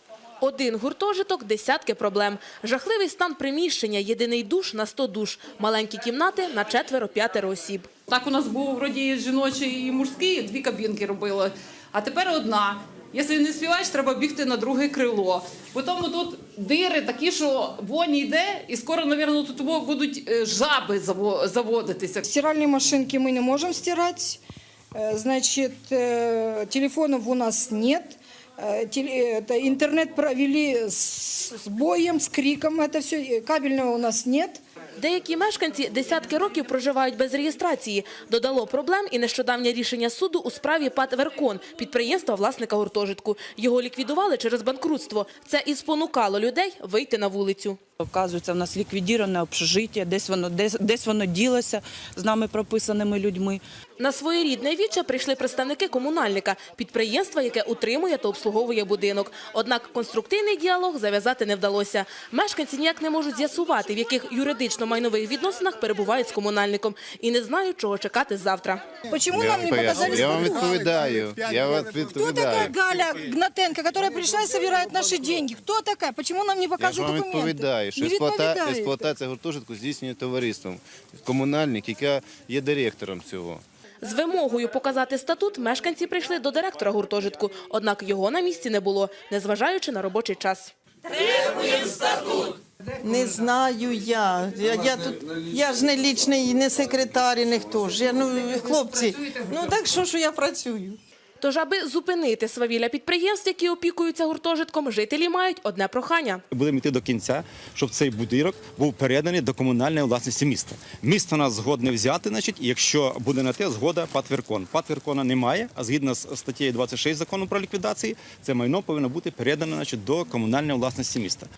Один гуртожиток, десятки проблем. Жахливий стан приміщення, єдиний душ на 100 душ, маленькі кімнати на четверо-п'ятеро осіб. Так у нас був вроді жіночий і мужський, дві кабінки робили. А тепер одна. Якщо не співаєш, треба бігти на друге крило. Потім тут дири такі, що воні йде, і скоро, мабуть, тут будуть е, жаби заводитися. Стиральні машинки ми не можемо стирати, е, значить, е, телефонів у нас немає. інтернет провели з боем, з криком, кабельного у нас немає. Деякі мешканці десятки років проживають без реєстрації. Додало проблем і нещодавнє рішення суду у справі ПАТ «Веркон» – підприємства власника гуртожитку. Його ліквідували через банкрутство. Це і спонукало людей вийти на вулицю. Оказується, в нас ліквідоване общежиття, десь воно, десь, десь воно ділося з нами прописаними людьми. На своєрідне віче прийшли представники комунальника – підприємства, яке утримує та обслуговує будинок. Однак конструктивний діалог зав'язати не вдалося. Мешканці ніяк не можуть з'ясувати, в яких юридично-майнових відносинах перебувають з комунальником. І не знають, чого чекати завтра. Почему Я нам не показали. Я вам відповідаю. Я вам Кто такая відповідаю. Галя Гнатенко, которая пришла и собирает наши деньги? Кто такая? Почему нам не Я ж показывают вам документы? відповідаю, що Не експлуата... відповідаєте. експлуатація гуртожитку здійснює товариством. Комунальник, яка є директором цього. З вимогою показати статут мешканці прийшли до директора гуртожитку, однак його на місці не було, незважаючи на робочий час. Не знаю я. Я, я тут я ж не лічний, не секретар, і не хто ж. Я ну хлопці. Ну так що ж я працюю? Тож, аби зупинити свавілля підприємств, які опікуються гуртожитком, жителі мають одне прохання. Будемо йти до кінця, щоб цей будинок був переданий до комунальної власності міста. Місто нас згодне взяти, значить, якщо буде на те згода Патверкон. Патверкона немає, а згідно з статтею 26 закону про ліквідацію, це майно повинно бути передано значить, до комунальної власності міста.